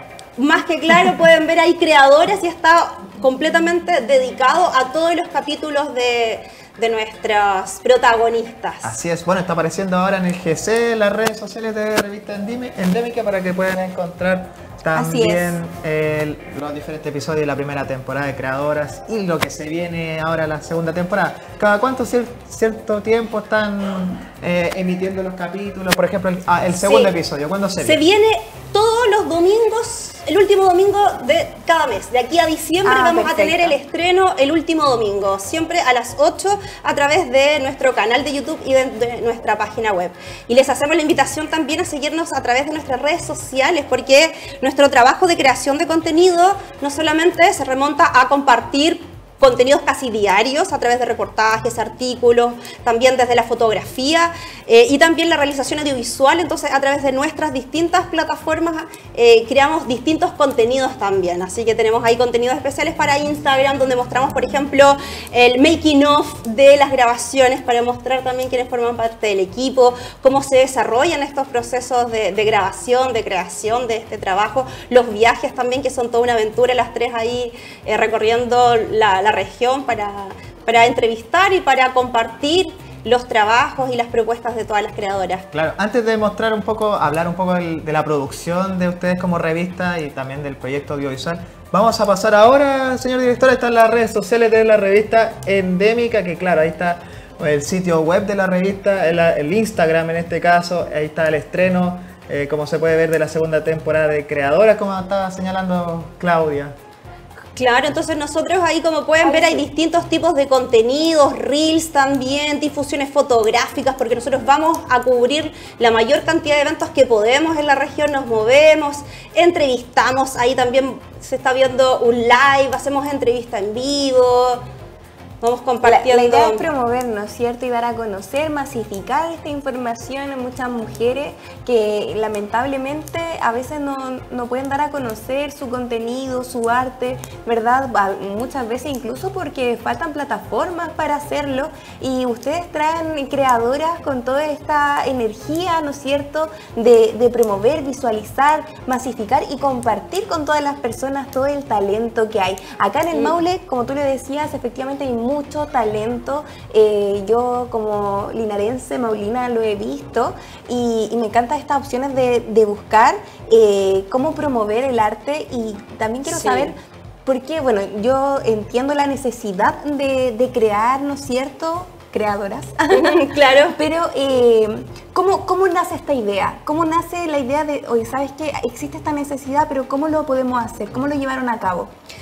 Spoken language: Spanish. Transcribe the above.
Más que claro, pueden ver ahí creadores y está completamente dedicado a todos los capítulos de, de nuestros protagonistas. Así es, bueno, está apareciendo ahora en el GC, las redes sociales de Revista Endémica para que puedan encontrar también los diferentes episodios de la primera temporada de Creadoras y lo que se viene ahora la segunda temporada. ¿Cada cuánto cierto tiempo están eh, emitiendo los capítulos? Por ejemplo, el, ah, segundo episodio, ¿cuándo se, se viene? todos los domingos, el último domingo de cada mes. De aquí a diciembre ah, vamos a tener el estreno el último domingo, siempre a las 8 a través de nuestro canal de YouTube y de, nuestra página web. Y les hacemos la invitación también a seguirnos a través de nuestras redes sociales porque nuestro trabajo de creación de contenido no solamente se remonta a compartir contenidos casi diarios a través de reportajes, artículos, también desde la fotografía eh, y también la realización audiovisual. Entonces, a través de nuestras distintas plataformas eh, creamos distintos contenidos también. Así que tenemos ahí contenidos especiales para Instagram, donde mostramos, por ejemplo, el making of de las grabaciones para mostrar también quiénes forman parte del equipo, cómo se desarrollan estos procesos de, grabación, de creación de este trabajo, los viajes también, que son toda una aventura, las tres ahí eh, recorriendo la región para, para entrevistar y para compartir los trabajos y las propuestas de todas las creadoras. Claro, antes de mostrar un poco, hablar un poco de la producción de ustedes como revista y también del proyecto audiovisual, vamos a pasar ahora, señor director, están las redes sociales de la revista Endémica, que claro, ahí está el sitio web de la revista, el, Instagram en este caso, ahí está el estreno, eh, como se puede ver, de la segunda temporada de Creadoras, como estaba señalando Claudia. Claro, entonces nosotros ahí como pueden ver hay distintos tipos de contenidos, reels también, difusiones fotográficas, porque nosotros vamos a cubrir la mayor cantidad de eventos que podemos en la región, nos movemos, entrevistamos, ahí también se está viendo un live, hacemos entrevista en vivo, Vamos compartiendo. La, idea es promovernos, ¿cierto? Y dar a conocer, masificar esta información en muchas mujeres que lamentablemente a veces no, pueden dar a conocer su contenido, su arte, ¿verdad? Muchas veces incluso porque faltan plataformas para hacerlo y ustedes traen creadoras con toda esta energía, ¿no es cierto?, de, promover, visualizar, masificar y compartir con todas las personas todo el talento que hay. Acá en el Maule, como tú le decías, efectivamente hay mucho talento. Eh, yo como linarense, Maulina, lo he visto y, me encantan estas opciones de, buscar eh, cómo promover el arte y también quiero saber por qué, bueno, yo entiendo la necesidad de, crear, ¿no es cierto? creadoras. claro. Pero, eh, ¿cómo, ¿cómo, nace esta idea? ¿Cómo nace la idea de, oye, ¿sabes qué? Existe esta necesidad, pero ¿cómo lo podemos hacer? ¿Cómo lo llevaron a cabo?